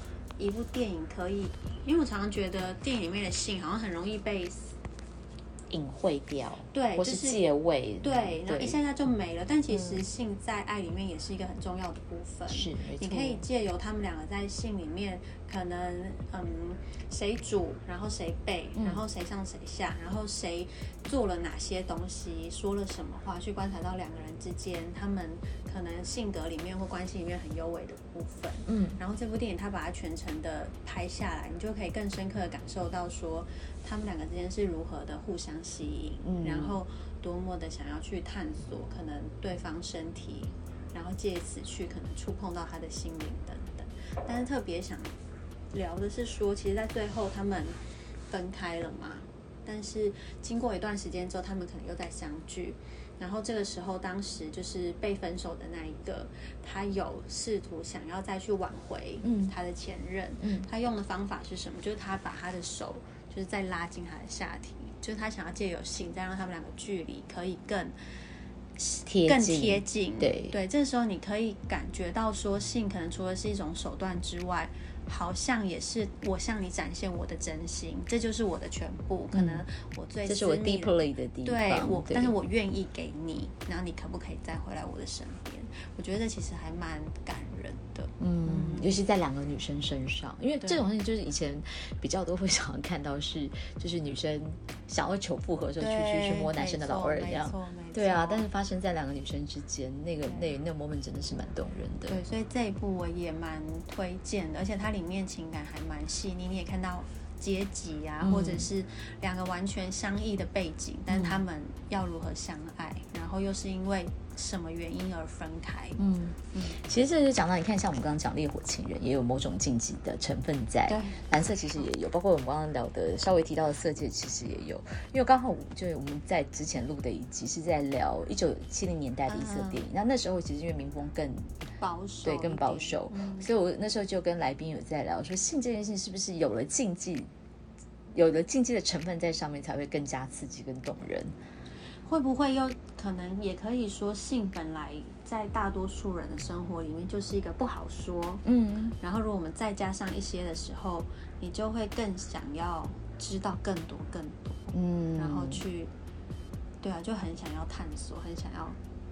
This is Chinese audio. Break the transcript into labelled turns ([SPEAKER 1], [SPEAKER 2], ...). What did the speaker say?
[SPEAKER 1] 一部电影可以，因为我常常觉得电影里面的性好像很容易被
[SPEAKER 2] 隐晦掉，
[SPEAKER 1] 对，
[SPEAKER 2] 或
[SPEAKER 1] 就是是
[SPEAKER 2] 借位，
[SPEAKER 1] 对，然后一下下就没了。但其实
[SPEAKER 2] 嗯
[SPEAKER 1] 性在爱里面也是一个很重要的部分。
[SPEAKER 2] 是没
[SPEAKER 1] 你
[SPEAKER 2] 错，
[SPEAKER 1] 可以借由他们两个在信里面，可能嗯，谁主，然后谁背，
[SPEAKER 2] 嗯
[SPEAKER 1] 然后谁上谁下，然后谁做了哪些东西，说了什么话，去观察到两个人之间他们可能性格里面或关系里面很优美的部分。
[SPEAKER 2] 嗯，
[SPEAKER 1] 然后这部电影它把它全程的拍下来，你就可以更深刻的感受到说他们两个之间是如何的互相吸引，
[SPEAKER 2] 嗯
[SPEAKER 1] 然后多么的想要去探索可能对方身体，然后借此去可能触碰到他的心灵等等。但是特别想聊的是说，其实，在最后他们分开了嘛，但是经过一段时间之后，他们可能又再相聚。然后这个时候，当时就是被分手的那一个，他有试图想要再去挽回
[SPEAKER 2] 嗯
[SPEAKER 1] 他的前任，
[SPEAKER 2] 嗯
[SPEAKER 1] 他用的方法是什么？就是他把他的手就是再拉进他的下体，就是他想要借由性再让他们两个距离可以更
[SPEAKER 2] 贴
[SPEAKER 1] 更
[SPEAKER 2] 近
[SPEAKER 1] 贴近。
[SPEAKER 2] 对
[SPEAKER 1] 对，这时候你可以感觉到说，性可能除了是一种手段之外，好像也是我向你展现我的真心，这就是我的全部。可能我最
[SPEAKER 2] 嗯这是我
[SPEAKER 1] 私密的
[SPEAKER 2] deeply 的地方，
[SPEAKER 1] 对我，
[SPEAKER 2] 对
[SPEAKER 1] 但是我愿意给你，然后你可不可以再回来我的身边？我觉得这其实还蛮感人的。
[SPEAKER 2] 嗯，尤其在两个女生身上，因为
[SPEAKER 1] 对
[SPEAKER 2] 这种事情就是以前比较多会想要看到是，就是女生想要求复合的时候去去去摸男生的老二一样
[SPEAKER 1] 没。错，没错
[SPEAKER 2] 对啊，但是发生在两个女生之间，那个
[SPEAKER 1] 对
[SPEAKER 2] 那那 moment 真的是蛮动人的。
[SPEAKER 1] 对，所以这一部我也蛮推荐的，而且它里面情感还蛮细腻，你也看到阶级啊，
[SPEAKER 2] 嗯
[SPEAKER 1] 或者是两个完全相异的背景，但是他们要如何相爱，然后又是因为什么原因而分开。
[SPEAKER 2] 嗯
[SPEAKER 1] 嗯，
[SPEAKER 2] 其实这就讲到，你看，像我们刚刚讲《烈火情人》，也有某种禁忌的成分在。
[SPEAKER 1] 对
[SPEAKER 2] 蓝色其实也有，包括我们刚刚聊的稍微提到的色戒，其实也有。因为刚好就是我们在之前录的一集是在聊一九七零年代的异色电影，
[SPEAKER 1] 嗯
[SPEAKER 2] 那那时候其实因为民风更
[SPEAKER 1] 保守
[SPEAKER 2] 对
[SPEAKER 1] 一
[SPEAKER 2] 更保
[SPEAKER 1] 点
[SPEAKER 2] 守，
[SPEAKER 1] 嗯
[SPEAKER 2] 所以我那时候就跟来宾有在聊说，性这件事情是不是有了禁忌，有了禁忌的成分在上面才会更加刺激跟动人。
[SPEAKER 1] 会不会又可能也可以说，性本来在大多数人的生活里面就是一个不好说，
[SPEAKER 2] 嗯，
[SPEAKER 1] 然后如果我们再加上一些的时候，你就会更想要知道更多更多，
[SPEAKER 2] 嗯，
[SPEAKER 1] 然后去，对啊，就很想要探索，很想要